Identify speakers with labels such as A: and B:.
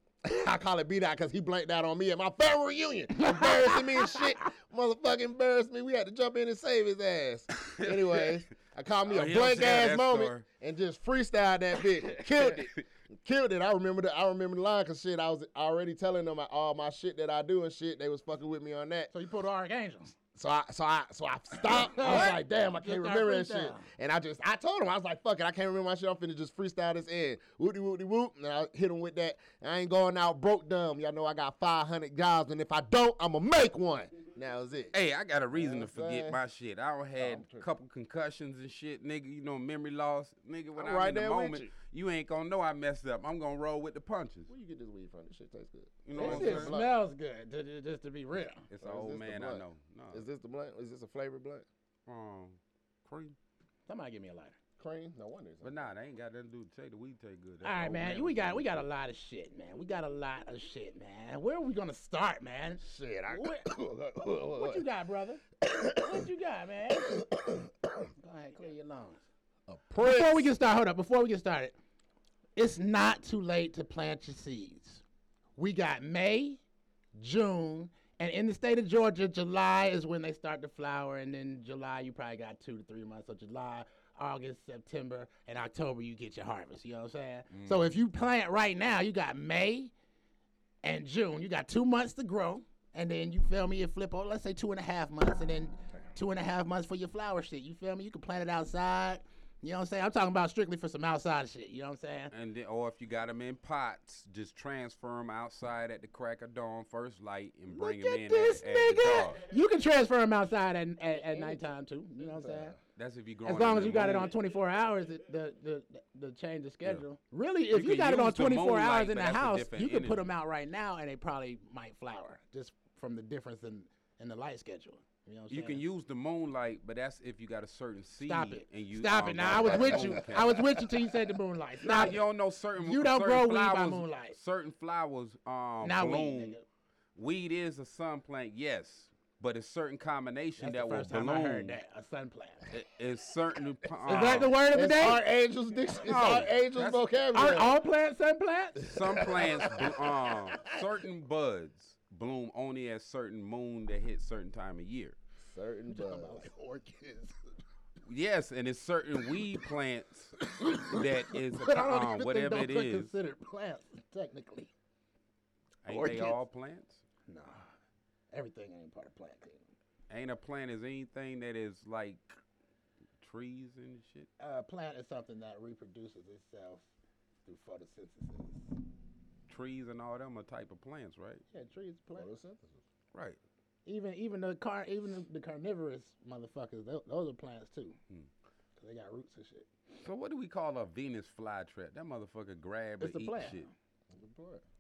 A: I call it B dot because he blanked out on me at my family reunion. Embarrassing me and shit. Motherfucking embarrassed me. We had to jump in and save his ass. Anyways, I called me
B: Oh,
A: a
B: he don't
A: blank
B: share
A: ass
B: that
A: moment
B: story.
A: and just freestyled that bitch. Killed it. Killed it. I remember the I remember the line because shit, I was already telling them all my shit that I do and shit. They was fucking with me on that.
C: So you pulled the Archangels.
A: So I so I so I stopped. I was
C: What?
A: like, damn, I can't
C: Just
A: remember that
C: start
A: shit.
C: freestyling.
A: And I just I told him, I was like, fuck it, I can't remember my shit. I'm finna just freestyle this in. Whoopty whoopty whoop. And I hit him with that. I ain't going out broke dumb. Y'all know I got five hundred jobs, and if I don't, I'ma make one. And That was it.
B: Hey, I got a reason
A: know
B: to
A: what I'm
B: forget
A: saying?
B: my shit. I don't had a
A: I'm tripping.
B: couple concussions and shit, nigga. You know, memory loss, nigga. When
A: I'm
B: I'm,
A: right
B: in the
A: there with
B: moment,
A: you.
B: you. ain't gonna know I messed up. I'm gonna roll with the punches.
A: Where you get this weed from? This shit tastes good.
B: You know
C: This
B: what
C: shit
B: I'm saying?
C: smells good, to- to- just to be real.
B: It's
A: Or
B: an old
A: Oh, is this the
B: man I
A: blunt?
B: know. No,
A: Is this the blunt? Is this a flavored blunt?
B: um, cream.
C: Somebody give me a lighter.
A: Cream? No wonder. It's
B: But nah, they ain't got nothing to do with the The weed taste good. That's
C: All right,
B: old
C: man.
B: man
C: We
B: with the
C: got we
B: weed.
C: got a lot of shit, man. We got a lot of shit, man. Where are we gonna start, man?
A: shit. I,
C: What- What you got, brother? what you got, man? Go ahead, clear your lungs. Before we get started, hold up. Before we get started, it's not too late to plant your seeds. We got May, June, and in the state of Georgia, July is when they start to flower, and then July you probably got two to three months. So July, August, September, and October you get your harvest. You know what I'm saying? So if you plant right now, you got May and June. You got two months to grow, and then you feel me. You flip over. Let's say two and a half months, and then two and a half months for your flower shit. You feel me? You can plant it outside. You know what I'm saying? I'm talking about strictly for some outside shit. You know what I'm saying?
B: And then, or if you got them in pots, just transfer them outside at the crack of dawn, first light, and bring
C: Look
B: them in
C: at this
B: at, at the
C: nigga.
B: dark.
C: You can transfer them outside at, at, at nighttime too. You know what I'm saying?
B: That's if you grow.
C: As long as you got it on 24 hours, it- the the the change of schedule. Really, if you,
B: can
C: got it on
B: use the
C: 24 hours
B: moonlight,
C: in
B: but
C: the
B: that's a
C: house,
B: different
C: you can put
B: energy.
C: them out right now, and they probably might flower just from the difference in in the light schedule. You know what I'm
B: You
C: saying?
B: can use the moonlight, but that's if you got a certain seed.
C: Stop it.
B: And you
C: Stop it.
B: um,
C: Now I
B: got
C: was
B: that
C: with
B: moon
C: you.
B: cat.
C: I was with you till you said the moonlight.
B: Nah,
C: Stop
B: you
C: it.
B: don't know certain.
C: You don't
B: certain
C: grow weed by
B: flowers,
C: moonlight.
B: Certain flowers um
C: Not weed,
B: bloom.
C: nigga.
B: Weed is a sun plant, yes, but it's certain combination
C: That's
B: that
C: the first
B: will
C: time
B: bloom.
C: I heard that. A sun plant. Is
B: It- It's certain. um, Is
C: that the word of the
A: It's
C: day?
A: our angels' diction. It's our
B: No,
A: angels'
B: that's-
C: Are
A: vocabulary.
C: all plants sun plants?
B: Some plants, bl- um, certain buds bloom only at certain moon that hit certain time of year.
A: Certain bugs.
C: orchids.
B: Yes, and it's certain weed plants that is a,
C: But I don't
B: co- um,
C: even
B: whatever
C: think
B: it
C: those are
B: is.
C: considered plants technically.
B: Ain't
C: orchids.
B: they all plants?
C: Nah, everything ain't part of plant kingdom.
B: Ain't a plant is anything that is like trees and shit.
C: Uh, plant is something that reproduces itself through photosynthesis.
B: Trees and all them are type of plants, right?
C: Yeah, trees, plants.
B: Right.
C: Even even the car even the, the carnivorous motherfuckers, tho- those are plants too.
B: Hmm.
C: 'Cause they got roots and shit.
B: So what do we call a Venus flytrap? That motherfucker grab
C: It's
B: and
C: a
B: eat
C: plant.
B: shit.